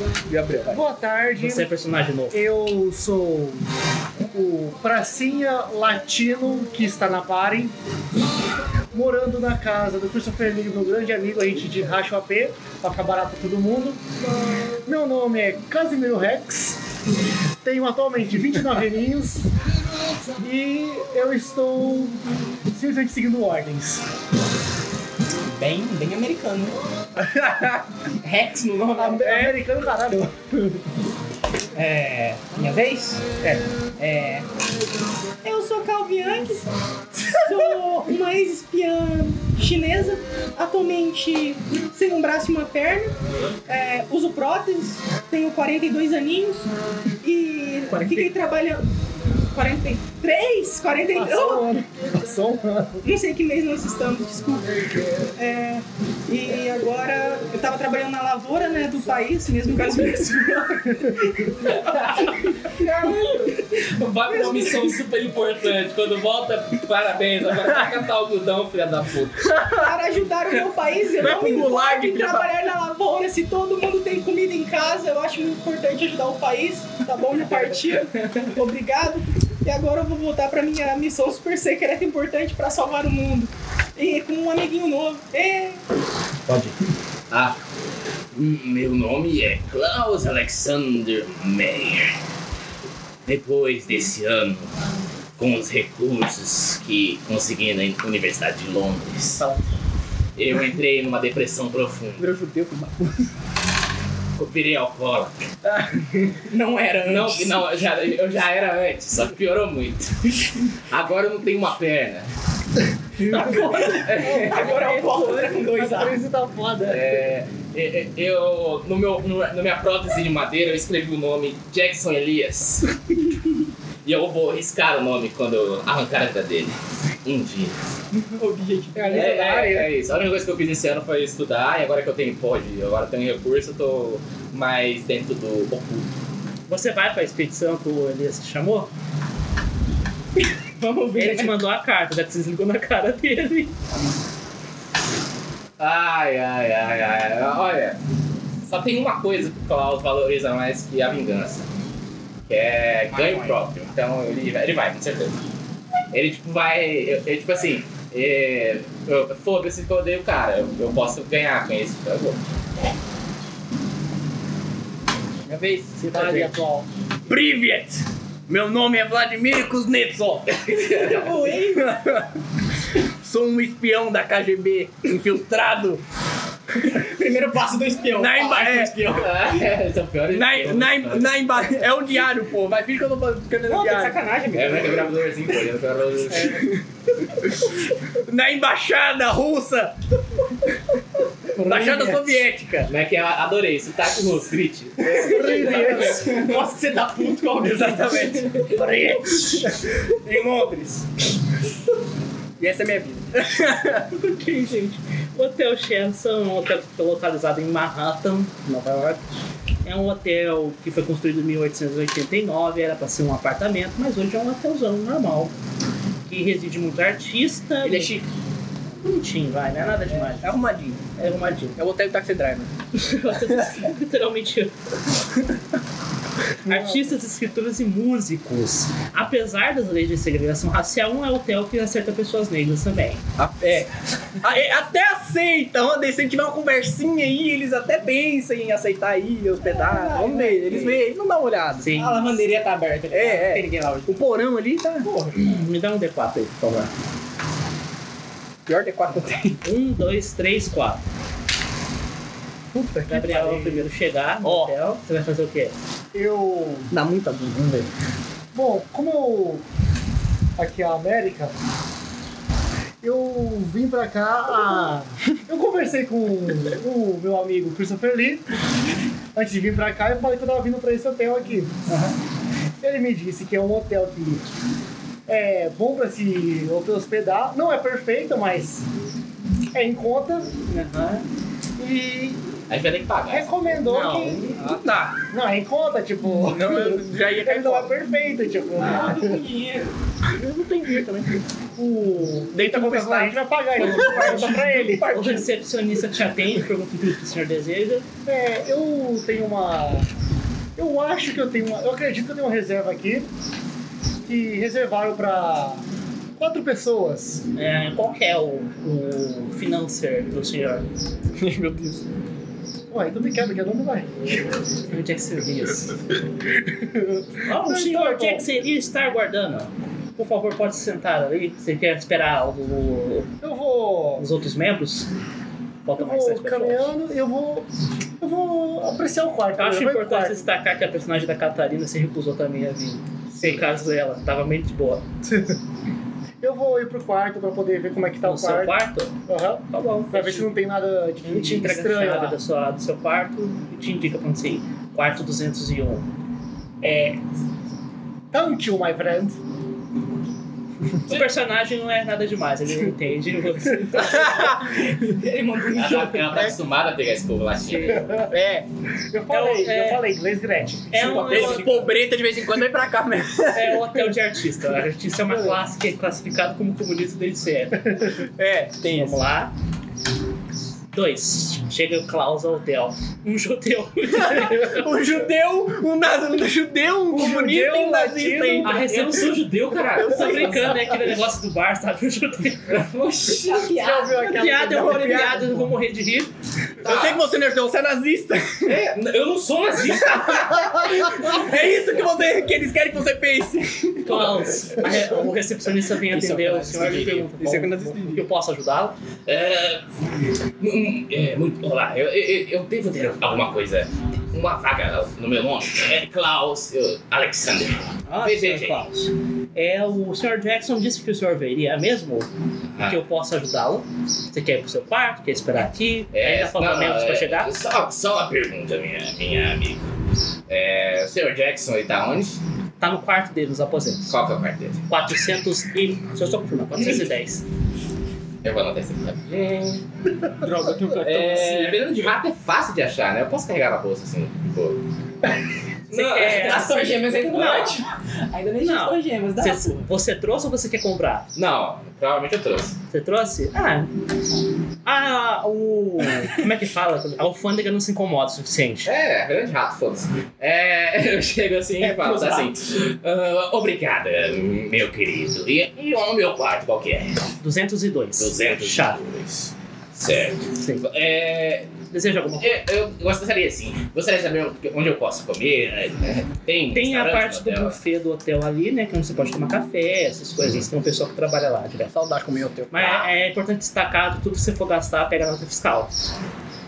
Boa tarde. Você é personagem novo. Eu sou o pracinha latino que está na party. Morando na casa do Christopher Lee, meu grande amigo, a gente de racha o AP, pra ficar barato pra todo mundo. Meu nome é Casimiro Rex, tenho atualmente 29 aninhos e eu estou simplesmente seguindo ordens. Bem, bem americano. Rex no É? nome. Am- Americano, caralho. É. Minha vez? É. Eu sou Calviang, sou uma ex-espiã chinesa, atualmente sem um braço e uma perna, é, uso próteses, tenho 42 aninhos e 40. Fiquei trabalhando. 43? 42? Passou um ano. Passou um ano. Oh, Não sei que mês nós estamos, desculpa. É, e agora eu tava trabalhando na lavoura né, do país, mesmo caso Vai pra uma missão super importante. Quando volta, parabéns. Agora vai catar algodão, filha da puta. para ajudar o meu país. Eu Vai não pro me gulag, importo em filho da- trabalhar na lavoura. Se todo mundo tem comida em casa, eu acho muito importante ajudar o país. Tá bom, meu partido? Obrigado. E agora eu vou voltar pra minha missão super secreta importante pra salvar o mundo. E com um amiguinho novo. E... Ah, meu nome é Klaus Alexander Meyer. Depois desse ano, com os recursos que consegui na Universidade de Londres, eu entrei numa depressão profunda. Tá. Virou judeu, foi mal. Eu virei alcoólatra. Ah, Não era Não, não eu, já, eu já era antes, só que piorou muito. Agora eu não tenho uma perna. Agora eu volto com dois A A. crise tá foda. É, é, eu, no meu, no, na minha prótese de madeira, eu escrevi o nome Jackson Elias. e eu vou riscar o nome quando eu arrancar a vida dele. Um dia. É, É, é, é isso. A única coisa que eu fiz esse ano foi estudar, e agora que eu tenho pod, agora eu tenho recurso, eu tô mais dentro do oculto. Você vai pra expedição que o Elias te chamou? Vamos né? ver. Ele te mandou a carta, já que você desligou na cara dele. Ai, ai, ai, ai. Olha, só tem uma coisa que o Klaus valoriza mais que a vingança. Que é ganho próprio. Então ele, vai- ele vai, com certeza. Ele tipo vai. eu- Ele tipo assim. É, eu- Foda-se que eu odeio o cara. Eu, eu posso ganhar com isso. tá Eu vou. Minha vez. tá Cidade atual. Privet! Meu nome é Vladimir Kuznetsov. Sou um espião da KGB infiltrado Primeiro passo do espião. na, emba Ah, é, Esse é o pior na, exemplo. na, na emba É o diário, pô. Vai vir que eu tô ficando Pô, no tá de diário. sacanagem, É, velho. vai quebrar o valorzinho, pô. Eu quero valorzinho. Na embaixada russa. Embaixada soviética. Como é que é? Adorei. Sotaque no street. Nossa, você tá puto com alguém. Exatamente. em Londres. E essa é minha vida. Ok, gente. O Hotel Sheraton é um hotel que fica localizado em Manhattan, Nova York. É um hotel que foi construído em 1889, era para ser um apartamento, mas hoje é um hotelzão normal. Que reside muito artista. Ele é chique. bonitinho, vai, não é nada demais. É arrumadinho. É arrumadinho. É o hotel do Taxi Driver. Literalmente. Artistas, escritores e músicos. Apesar das leis de segregação racial, não é hotel que acerta pessoas negras também. A- é. A- é, até aceitam, Anderson. Se tiver uma conversinha aí, eles até pensam em aceitar aí, hospedar. Vamos ver. Eles veem, eles não dão uma olhada. Sim. A lavanderia tá aberta. ali. É, é. Não tem ninguém lá hoje. O porão ali tá. Me dá um D4 aí, por favor. Pior D4 que é eu tenho. Um, dois, três, quatro. Puta que Gabriel é o pariu. primeiro a chegar no Ó. hotel. Você vai fazer o quê? Eu. Dá muita dúvida, vamos ver. Bom, como eu. Aqui é a América. Eu vim pra cá. a- Eu conversei com o meu amigo Christopher Lee antes de vir pra cá. Eu falei que eu tava vindo pra esse hotel aqui. Ele me disse que é um hotel que é bom pra se hospedar. Não é perfeito, mas é em conta. né? E A gente vai ter que pagar. recomendou que. Ah, tá. Não, é em conta, tipo. Não, eu já ia Ele cair não é fora. perfeito, tipo. Eu não tenho dinheiro também. o Tipo, deita com pessoa, a gente vai pagar ele, vai dar pra ele. O recepcionista te atende, pergunta o que o senhor deseja. É, eu tenho uma. Eu acho que eu tenho uma. Eu acredito que eu tenho uma reserva aqui. Que reservaram pra quatro pessoas. É, qual que é o, o financeiro do senhor? Meu Deus. Ué, então me quebra, que eu não vai. O Jackson Elias. Ah, o Não, senhor então, Jackson Elias está aguardando. Por favor, pode se sentar ali. Você quer esperar o- o- Eu vou. os outros membros? Falta Eu mais vou sete pessoas. caminhando, eu vou. Eu vou apreciar o quarto. Eu acho vou pro importante quarto. destacar que a personagem da Catarina se recusou também a vir. Sem caso dela, tava meio de boa. Eu vou ir pro quarto pra poder ver como é que tá no o seu quarto. quarto, Aham. tá bom. Pra ver se não tem nada de A gente entrega a estranho. chave lá. da sua, do seu quarto e te indica pra onde você ir. Quarto 201. É, Thank you, my friend. O personagem não é nada demais, ele entende. você. Ele mandou um Ela, tá- jogo. ela tá acostumada a pegar esse povo latino. É, eu falei, é- eu falei, inglês Gretchen. É um, é, Esses um, pobreta de vez em quando vem pra cá mesmo. é um hotel de artista. O artista é uma classe que é classificado como comunista desde sempre. É, tem Vamos isso. lá. Dois. Chega o Klaus ao hotel. Um judeu. Um judeu, um, naz... um judeu, um, comunista judeu, e um nazista. latino. hein? A recepção é um judeu, cara. Eu tô brincando, né? Aquele negócio do bar, sabe? O judeu. Oxi, a Já piada. ouviu aquela Piada, eu falei piada? piada, eu vou morrer de rir. Eu sei que você não é judeu, você é nazista. É, eu não sou assim, nazista. É isso que, você, que eles querem que você pense. Klaus, a re- o recepcionista vem Isso é atender o o senhor e pergunta: Isso é o que nós "Bom, Eu posso ajudá-lo? É, hum, é, muito, olá, eu, eu, eu devo ter alguma coisa. Uma vaga no meu nome é Klaus eu, Alexander. Ah, Veja, senhor gente. Klaus. É, o senhor Jackson disse que o senhor veria mesmo? Ah. Que eu posso ajudá-lo? Você quer ir pro seu quarto? Quer esperar aqui? Ainda falta não, membros é, pra chegar? Só, só uma pergunta, minha, minha amiga. É, o senhor Jackson, ele tá onde? Tá no quarto dele, nos aposentos. Qual que é o quarto dele? 400 e. Deixa eu só confirmar: 410. Eu vou anotar isso aqui. rapidinho. Droga, eu tenho um cartão assim, né? É, veneno de rato é fácil de achar, né? Eu posso carregar na bolsa assim, de boa. Não, é assim. quer- Tá as suas gêmeas é ainda não. Ainda nem tinha Não. suas gemas, dá Você, você trouxe ou você quer comprar? Não, provavelmente eu trouxe. Você trouxe? Ah. Ah, o. Como é que fala? A alfândega não se incomoda o suficiente. É, grande rato, foda-se. É, eu chego assim e falo pros assim: "Ah, Obrigada, meu querido. E, e o meu quarto é? qualquer? 202. 200 Chá. chaves. Certo. Sim. É, Deseja alguma coisa? eu, eu gostaria assim: gostaria de saber onde eu posso comer. né? Tem, Tem a restaurante parte no do hotel? buffet do hotel ali, né? Que onde você pode tomar café, essas coisas. Tem um pessoal que trabalha lá direto. Saudade com o meu teu. Mas é, é importante destacar que tudo que você for gastar, pega a nota fiscal.